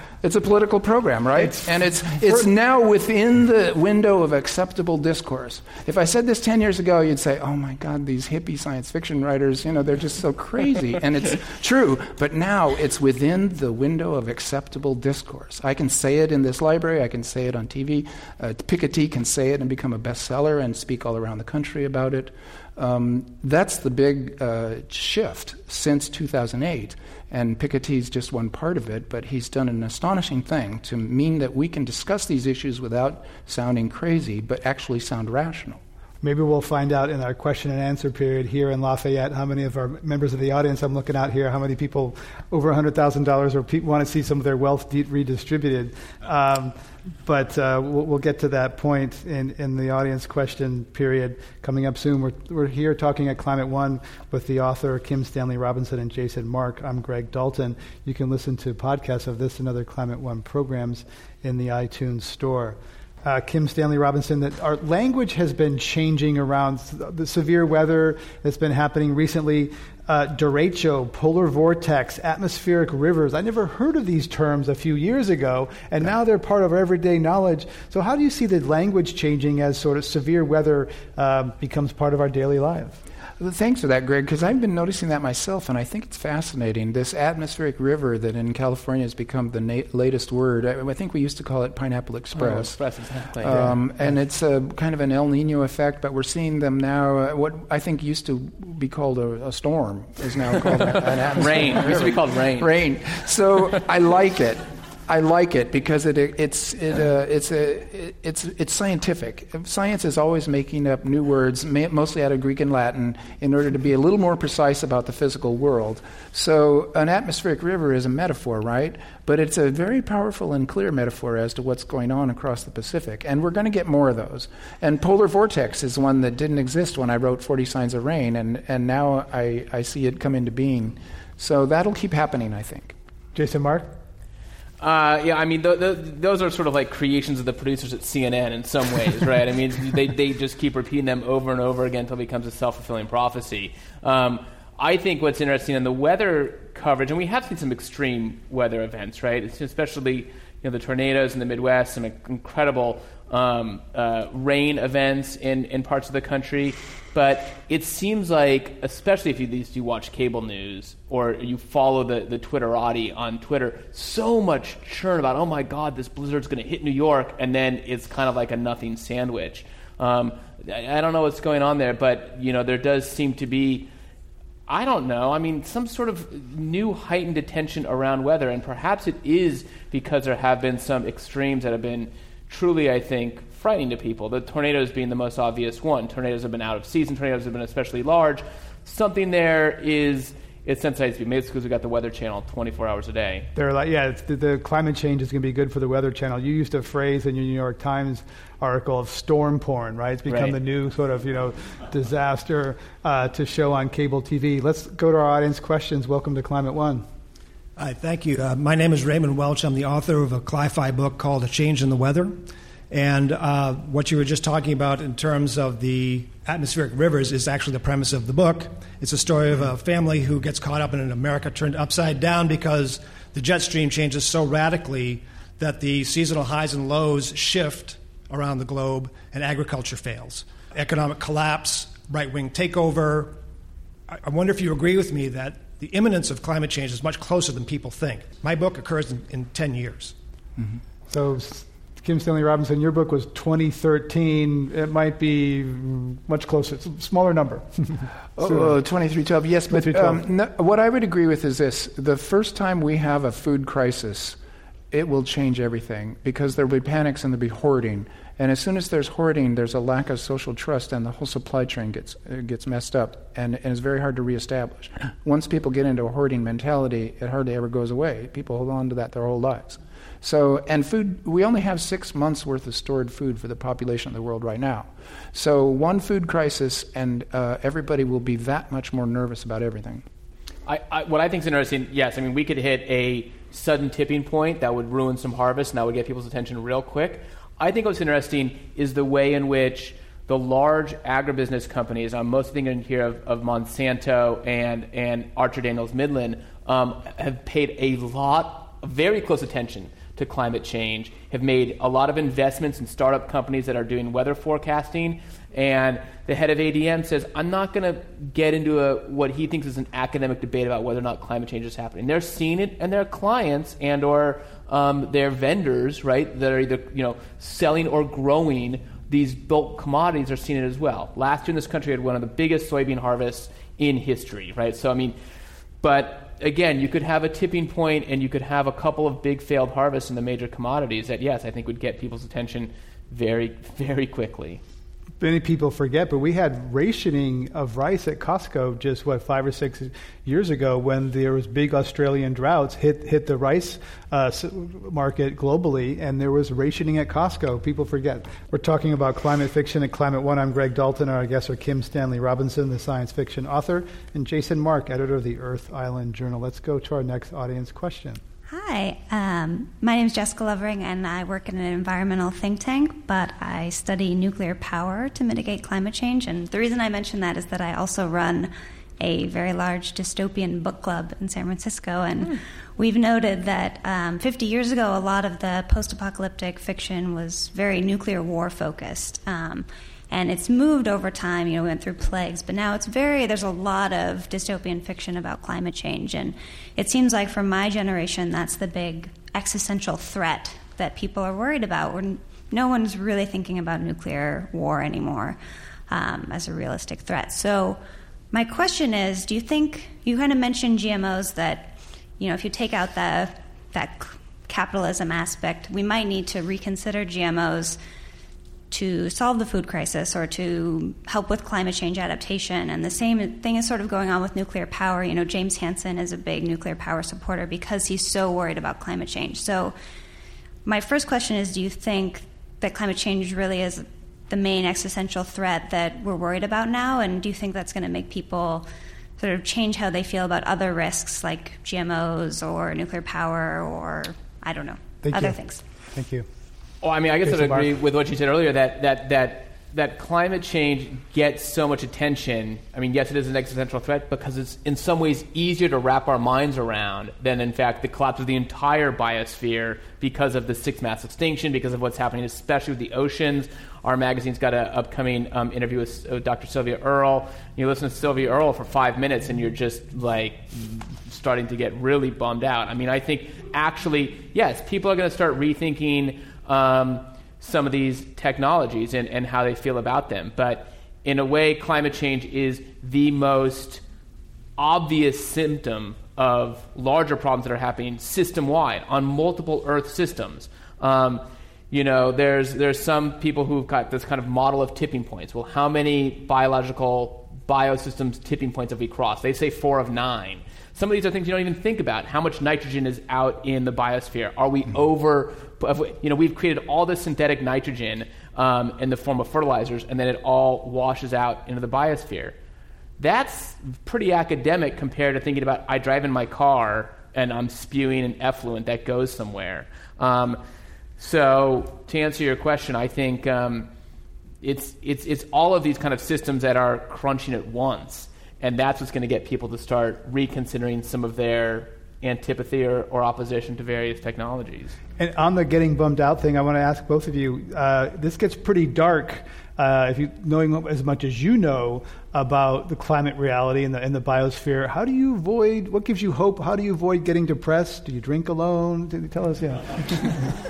It's a political program, right? It's, and it's, it's now within the window of acceptable discourse. If I said this 10 years ago, you'd say, oh my God, these hippie science fiction writers, you know, they're just so crazy. and it's true, but now it's within the window of acceptable discourse. I can say it in this library, I can say it on TV. Uh, Piketty can say it and become a bestseller and speak all around the country about it. Um, that's the big uh, shift since 2008. And Piketty is just one part of it, but he's done an astonishing thing to mean that we can discuss these issues without sounding crazy, but actually sound rational. Maybe we'll find out in our question and answer period here in Lafayette how many of our members of the audience I'm looking out here, how many people over $100,000 or want to see some of their wealth de- redistributed. Um, but uh, we'll, we'll, get to that point in, in the audience question period coming up soon. We're, we're here talking at Climate One with the author Kim Stanley Robinson and Jason Mark. I'm Greg Dalton. You can listen to podcasts of this and other Climate One programs in the iTunes Store uh, Kim Stanley Robinson that our language has been changing around the severe weather that's been happening recently. Uh, derecho, polar vortex, atmospheric rivers. I never heard of these terms a few years ago, and now they're part of our everyday knowledge. So, how do you see the language changing as sort of severe weather uh, becomes part of our daily lives? Thanks for that, Greg, because I've been noticing that myself, and I think it's fascinating. This atmospheric river that in California has become the na- latest word. I, I, think we used to call it Pineapple Express. Oh, Express, exactly. Um, yeah. And it's a kind of an El Nino effect, but we're seeing them now. Uh, what I think used to be called a, a storm is now called an, atmospheric Rain. It used to be called rain. Rain. So I like it. I like it because it, it's, it, uh, it's, a, it's, it's scientific. Science is always making up new words, mostly out of Greek and Latin, in order to be a little more precise about the physical world. So, an atmospheric river is a metaphor, right? But it's a very powerful and clear metaphor as to what's going on across the Pacific. And we're going to get more of those. And polar vortex is one that didn't exist when I wrote 40 Signs of Rain, and, and now I, I see it come into being. So that'll keep happening, I think. Jason Mark? Uh, yeah, I mean, the, the, those are sort of like creations of the producers at CNN in some ways, right? I mean, they, they just keep repeating them over and over again until it becomes a self fulfilling prophecy. Um, I think what's interesting in the weather coverage, and we have seen some extreme weather events, right? It's especially you know the tornadoes in the Midwest, some incredible um, uh, rain events in, in parts of the country. But it seems like, especially if you, you watch cable news or you follow the, the Twitterati on Twitter, so much churn about, oh my God, this blizzard's going to hit New York, and then it's kind of like a nothing sandwich. Um, I, I don't know what's going on there, but you know there does seem to be I don't know. I mean, some sort of new heightened attention around weather, and perhaps it is because there have been some extremes that have been truly, I think, frightening to people. The tornadoes being the most obvious one. Tornadoes have been out of season, tornadoes have been especially large. Something there is it's sensitized to be. Maybe it's because we got the Weather Channel 24 hours a day. They're like, yeah, the, the, climate change is going to be good for the Weather Channel. You used a phrase in your New York Times article of storm porn, right? It's become right. the new sort of you know disaster uh, to show on cable TV. Let's go to our audience questions. Welcome to Climate One. Hi, thank you. Uh, my name is Raymond Welch. I'm the author of a Cli-Fi book called A Change in the Weather. And uh, what you were just talking about in terms of the atmospheric rivers is actually the premise of the book. It's a story of a family who gets caught up in an America turned upside down because the jet stream changes so radically that the seasonal highs and lows shift around the globe and agriculture fails. Economic collapse, right wing takeover. I wonder if you agree with me that the imminence of climate change is much closer than people think. My book occurs in, in 10 years. Mm-hmm. So Kim Stanley Robinson, your book was 2013. It might be much closer, it's a smaller number. oh, 2312, yes. But Um, no, what I would agree with is this the first time we have a food crisis, it will change everything because there will be panics and there will be hoarding. And as soon as there's hoarding, there's a lack of social trust, and the whole supply chain gets uh, gets messed up, and, and it's very hard to reestablish. Once people get into a hoarding mentality, it hardly ever goes away. People hold on to that their whole lives. So, and food, we only have six months worth of stored food for the population of the world right now. So, one food crisis, and uh, everybody will be that much more nervous about everything. I, I, what I think is interesting, yes, I mean, we could hit a sudden tipping point that would ruin some harvest and that would get people's attention real quick. I think what's interesting is the way in which the large agribusiness companies, I'm mostly thinking here of, of Monsanto and, and Archer Daniels Midland, um, have paid a lot, very close attention to climate change, have made a lot of investments in startup companies that are doing weather forecasting. And the head of ADM says, I'm not going to get into a, what he thinks is an academic debate about whether or not climate change is happening. They're seeing it, and their clients and or um, their vendors, right, that are either you know selling or growing these bulk commodities are seeing it as well. Last year in this country had one of the biggest soybean harvests in history, right? So I mean, but again, you could have a tipping point and you could have a couple of big failed harvests in the major commodities that, yes, I think would get people's attention very, very quickly many people forget, but we had rationing of rice at Costco just what five or six years ago when there was big Australian droughts hit hit the rice uh, market globally, and there was rationing at Costco. People forget. We're talking about climate fiction at Climate One. I'm Greg Dalton. Our guests are Kim Stanley Robinson, the science fiction author, and Jason Mark, editor of the Earth Island Journal. Let's go to our next audience question. Hi, um, my name is Jessica Lovering, and I work in an environmental think tank, but I study nuclear power to mitigate climate change. And the reason I mention that is that I also run a very large dystopian book club in San Francisco. And mm. we've noted that um, 50 years ago, a lot of the post apocalyptic fiction was very nuclear war focused. Um, and it's moved over time. You know, we went through plagues, but now it's very. There's a lot of dystopian fiction about climate change, and it seems like for my generation, that's the big existential threat that people are worried about. We're, no one's really thinking about nuclear war anymore um, as a realistic threat. So, my question is: Do you think you kind of mentioned GMOs that, you know, if you take out the that capitalism aspect, we might need to reconsider GMOs to solve the food crisis or to help with climate change adaptation. And the same thing is sort of going on with nuclear power. You know, James Hansen is a big nuclear power supporter because he's so worried about climate change. So, my first question is do you think that climate change really is the main existential threat that we're worried about now? And do you think that's going to make people sort of change how they feel about other risks like GMOs or nuclear power or, I don't know, Thank other you. things? Thank you. Oh, I mean, I guess Jason I'd agree with what you said earlier that, that, that, that climate change gets so much attention. I mean, yes, it is an existential threat because it's in some ways easier to wrap our minds around than, in fact, the collapse of the entire biosphere because of the sixth mass extinction, because of what's happening, especially with the oceans. Our magazine's got an upcoming um, interview with uh, Dr. Sylvia Earle. You listen to Sylvia Earle for five minutes, and you're just like starting to get really bummed out. I mean, I think actually, yes, people are going to start rethinking um, some of these technologies and, and how they feel about them. But in a way, climate change is the most obvious symptom of larger problems that are happening system wide on multiple Earth systems. Um, you know, there's there's some people who've got this kind of model of tipping points. Well, how many biological biosystems tipping points have we crossed? They say four of nine. Some of these are things you don't even think about. How much nitrogen is out in the biosphere? Are we over? We- You know, we've created all this synthetic nitrogen um, in the form of fertilizers, and then it all washes out into the biosphere. That's pretty academic compared to thinking about I drive in my car and I'm spewing an effluent that goes somewhere. Um, so, to answer your question, I think um, it's, it's, it's all of these kind of systems that are crunching at once. And that's what's going to get people to start reconsidering some of their antipathy or, or opposition to various technologies. And on the getting bummed out thing, I want to ask both of you. Uh, this gets pretty dark. Uh, if you knowing as much as you know about the climate reality and the, and the biosphere, how do you avoid? What gives you hope? How do you avoid getting depressed? Do you drink alone? You tell us? Yeah,